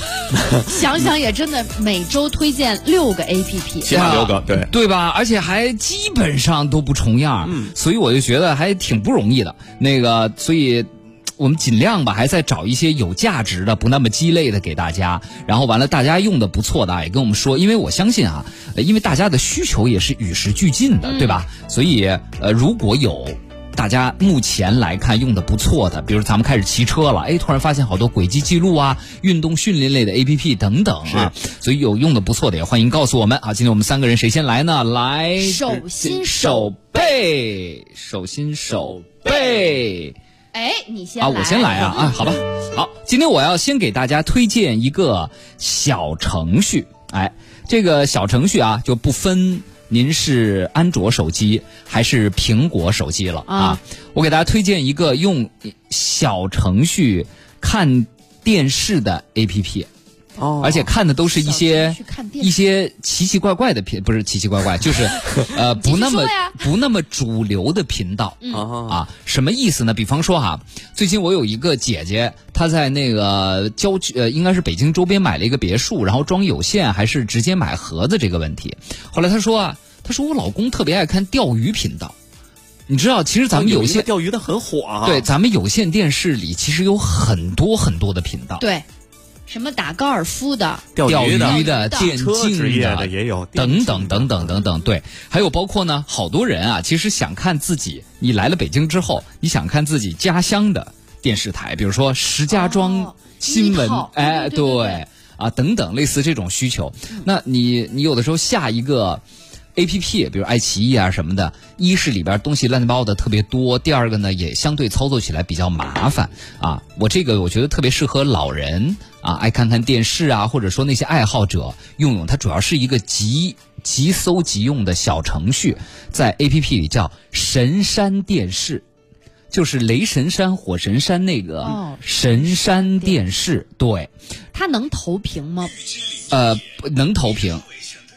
想想也真的，每周推荐六个 APP，起码六个，对。对吧？而且还基本上都不重样，嗯，所以我就觉得还挺不容易的。那个，所以。嘖我们尽量吧，还再找一些有价值的、不那么鸡肋的给大家。然后完了，大家用的不错的啊也跟我们说，因为我相信啊，呃因为大家的需求也是与时俱进嗯的，对吧？所以呃，如果有大家目前来看用的不错的，比如咱们开始骑车了，哎，突然发现好多轨迹记录啊、运动训练类的 APP 等等啊，所以有用的不错的也欢迎告诉我们啊。今天我们三个人谁先来呢？来，手心手背，手心手背哎，你先啊，我先来啊啊，好吧，好，今天我要先给大家推荐一个小程序，哎，这个小程序啊就不分。您是安卓手机还是苹果手机了啊啊？我给大家推荐一个用小程序看电视的 APP，哦而且看的都是一些去看电一视，些奇奇怪怪的频，不是奇奇怪怪，就是呃 继续不那么说呀不那么主流的频道。啊，啊，什么意思呢？比方说哈，最近我有一个姐姐，她在那个郊区，呃，应该是北京周边买了一个别墅，然后装有线还是直接买盒子这个问题。后来她说啊，她说我老公特别爱看钓鱼频道，你知道，其实咱们有一个线钓鱼的很火啊，对，咱们有线电视里其实有很多很多的频道，对，什么打高尔夫的，钓鱼的、的、钓电车职竞业的也有，等等等等等等，对，还有包括呢，好多人啊，其实想看自己，你来了北京之后，你想看自己家乡的电视台，比如说石家庄哦新闻，一套哎，对对对对啊，等等，类似这种需求，那你你有的时候下一个。A P P，比如爱奇艺啊什么的，一是里边东西乱七八糟的特别多，第二个呢也相对操作起来比较麻烦啊。我这个我觉得特别适合老人啊，爱看看电视啊，或者说那些爱好者用用。它主要是一个急急搜急用的小程序，在 A P P 里叫神山电视。就是雷神山、火神山那个哦神山电视，对，它能投屏吗？呃，不能投屏，